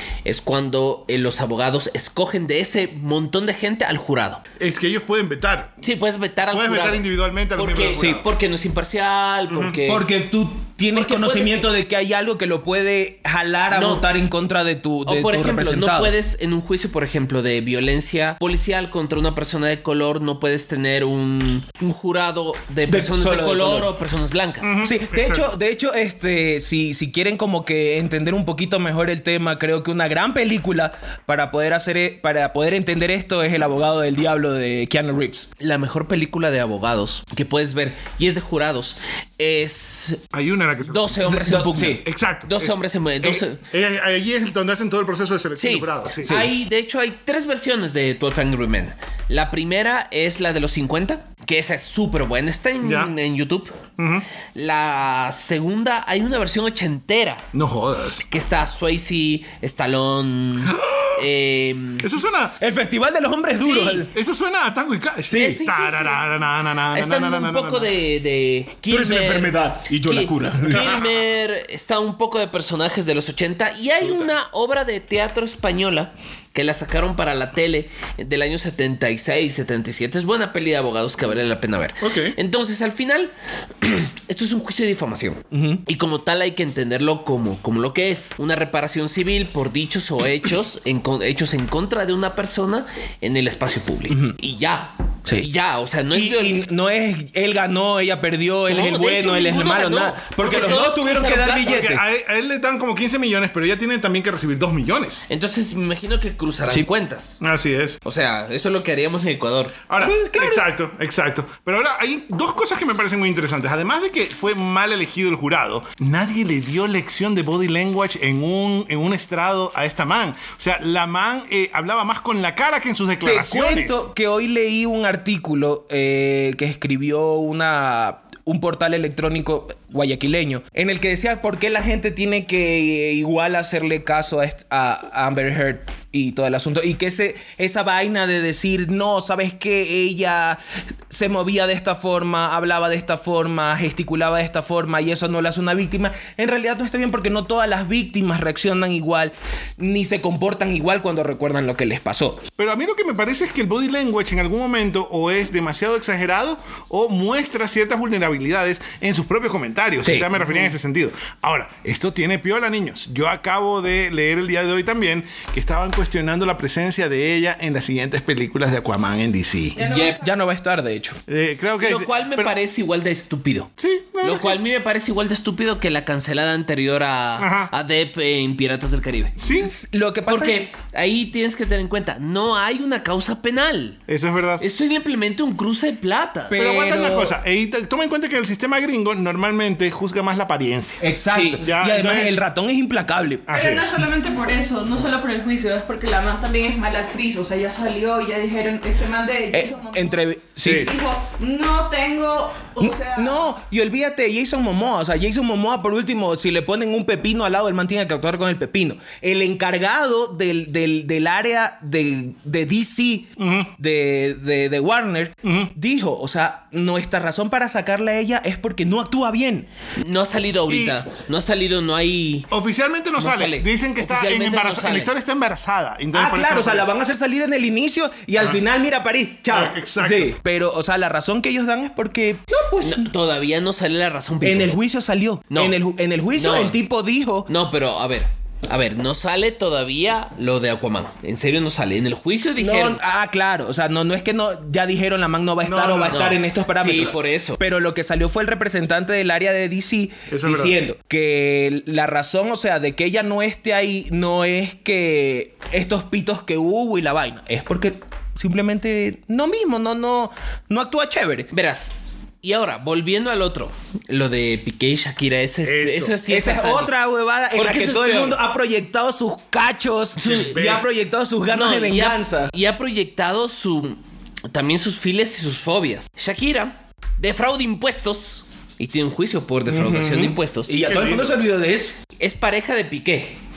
es cuando eh, los abogados escogen de ese montón de gente al jurado. es que ellos pueden vetar. Sí, puedes vetar al Puedes jurado. vetar individualmente a los porque, miembros del Sí, jurado. porque no es imparcial, porque... Porque tú tienes Eh, Porque conocimiento puede de que hay algo que lo puede jalar a No. votar en contra de tu, de o por tu ejemplo, no representado. puedes en un juicio, por ejemplo, de violencia policial contra una persona de color, no puedes tener un, un jurado de personas de solo color, de color. o personas blancas. Sí, de hecho, de hecho, este, si, si quieren como que entender un poquito mejor el tema, creo que una gran película para poder hacer, e- para poder entender esto es El abogado del diablo de Keanu Reeves. La mejor película de abogados que puedes ver y es de jurados es Hay una en la que se- 12 hombres en Dos- pugna. sí. Exacto. 12 Es- hombres en pugna, 12. Eh, eh, allí es donde hacen todo el proceso de selección Sí, de jurado. Sí. Hay, de hecho, hay tres versiones de 12 Angry Men. La primera es la de los 50, que esa es súper buena, está en, Ya. en YouTube. La segunda, hay una versión ochentera No jodas. que está Swayze, Stallone, Eh, Eso suena. El Festival de los Hombres Duros. Sí. Eso suena a Tango y Cash. Eh, Sí. Sí, sí, sí, sí. Tararararararararararararararara. Está un poco de. de eres la Kilmer. enfermedad y yo la Ki- cura. Kilmer está un poco de personajes de los 80. Y hay una obra de teatro española que la sacaron para la tele del año 76, 77. Es buena peli de abogados que vale la pena ver. Ok. Entonces, al final, esto es un juicio de difamación. Y como tal hay que entenderlo como, como lo que es. Una reparación civil por dichos o hechos, en con- hechos en contra de una persona en el espacio público. Y ya. Sí. Y ya, o sea, no es Y, viol- y no es él ganó, ella perdió, él No, es el de bueno, hecho, él es el ninguno malo, ganó. nada. Porque Porque los todos dos tuvieron que dar cruzaron plata. billete. Porque A él, a él le dan como 15 millones, pero ella tiene también que recibir 2 millones. Entonces me imagino que cruzarán cuentas. Así es. O sea, eso es lo que haríamos en Ecuador. Ahora, Pues, exacto, exacto. Pero ahora hay dos cosas que me parecen muy interesantes. Además de que fue mal elegido el jurado, nadie le dio lección de body language en un, en un estrado a esta man. O sea, la man eh, hablaba más con la cara que en sus Te declaraciones. cuento que hoy leí un artículo eh, que escribió una un portal electrónico guayaquileño en el que decía por qué la gente tiene que eh, igual hacerle caso a, est- a Amber Heard y todo el asunto y que ese esa vaina de decir no sabes que ella se movía de esta forma hablaba de esta forma gesticulaba de esta forma y eso no la hace una víctima en realidad no está bien porque no todas las víctimas reaccionan igual ni se comportan igual cuando recuerdan lo que les pasó Pero a mí lo que me parece es que el body language en algún momento o es demasiado exagerado o muestra ciertas vulnerabilidades en sus propios comentarios. Sí. O sea, me refería en ese sentido. Ahora, esto tiene piola, niños. Yo acabo de leer el día de hoy también que estaban cuestionando la presencia de ella en las siguientes películas de Aquaman en DC. Ya no Yep. vas Ya no va a estar, de hecho. Eh, creo que... Lo cual me pero- parece igual de estúpido. Sí, la verdad Lo cual a mí me parece igual de estúpido que la cancelada anterior a, Ajá. a Depp en Piratas del Caribe. Sí, Lo que pasa Porque ahí tienes que tener en cuenta, no hay una causa penal. eso es verdad. Es simplemente un cruce de plata. Pe- Pero aguanta Pero- una cosa. eh, t- toma en cuenta que el sistema gringo normalmente juzga más la apariencia. Exacto. Sí, ya, y además entonces- el ratón es implacable. Así Pero no es. solamente por eso, no solo por el juicio, es porque la man también es mala actriz. O sea, ya salió y ya dijeron, este man de Eh, Jason Momoa entre... Sí. Sí. dijo, no tengo, o sea, No, y olvídate de Jason Momoa. O sea, Jason Momoa, por último, si le ponen un pepino al lado, el man tiene que actuar con el pepino. El encargado del, del- del área de, de DC, de, de- de Warner, dijo, o sea, nuestra razón para sacarla a ella es porque no actúa bien. No ha salido ahorita. No ha salido, no hay... Oficialmente no, No sale. sale. Dicen que está en Oficialmente no embarazo. en sale. la historia está embarazada. entonces Ah, por eso claro, no o sea, la aparece. van a hacer salir en el inicio y al final, mira, París, chao. Ah, exacto. Sí, pero, o sea, la razón que ellos dan es porque, no, pues, No, todavía no sale la razón. en el Piccolo. juicio salió. No. En el, ju- en el juicio No. el tipo dijo, No, pero a ver, a ver, no sale todavía lo de Aquaman. En serio no sale. En el juicio dijeron. No, ah, claro. O sea, no, no es que no, ya dijeron la man no va a No, estar o no, va a no. estar en estos parámetros. Sí, por eso. Pero lo que salió fue el representante del área de DC Eso es diciendo que la razón, o sea, de que ella no esté ahí no es que estos pitos que hubo y la vaina. Es porque simplemente no mismo, no, no, no actúa chévere. Verás. Y ahora, volviendo al otro, lo de Piqué y Shakira, ese es, Eso. eso sí es Esa es satánico. otra huevada en la que Porque eso es todo el peor. mundo ha proyectado sus cachos y ha proyectado sus ganas No, de y ha- venganza. Y ha, proyectado su también sus files y sus fobias. Shakira defrauda impuestos y tiene un juicio por defraudación de impuestos. Y ya todo el mundo se olvidó de eso. es pareja de Piqué.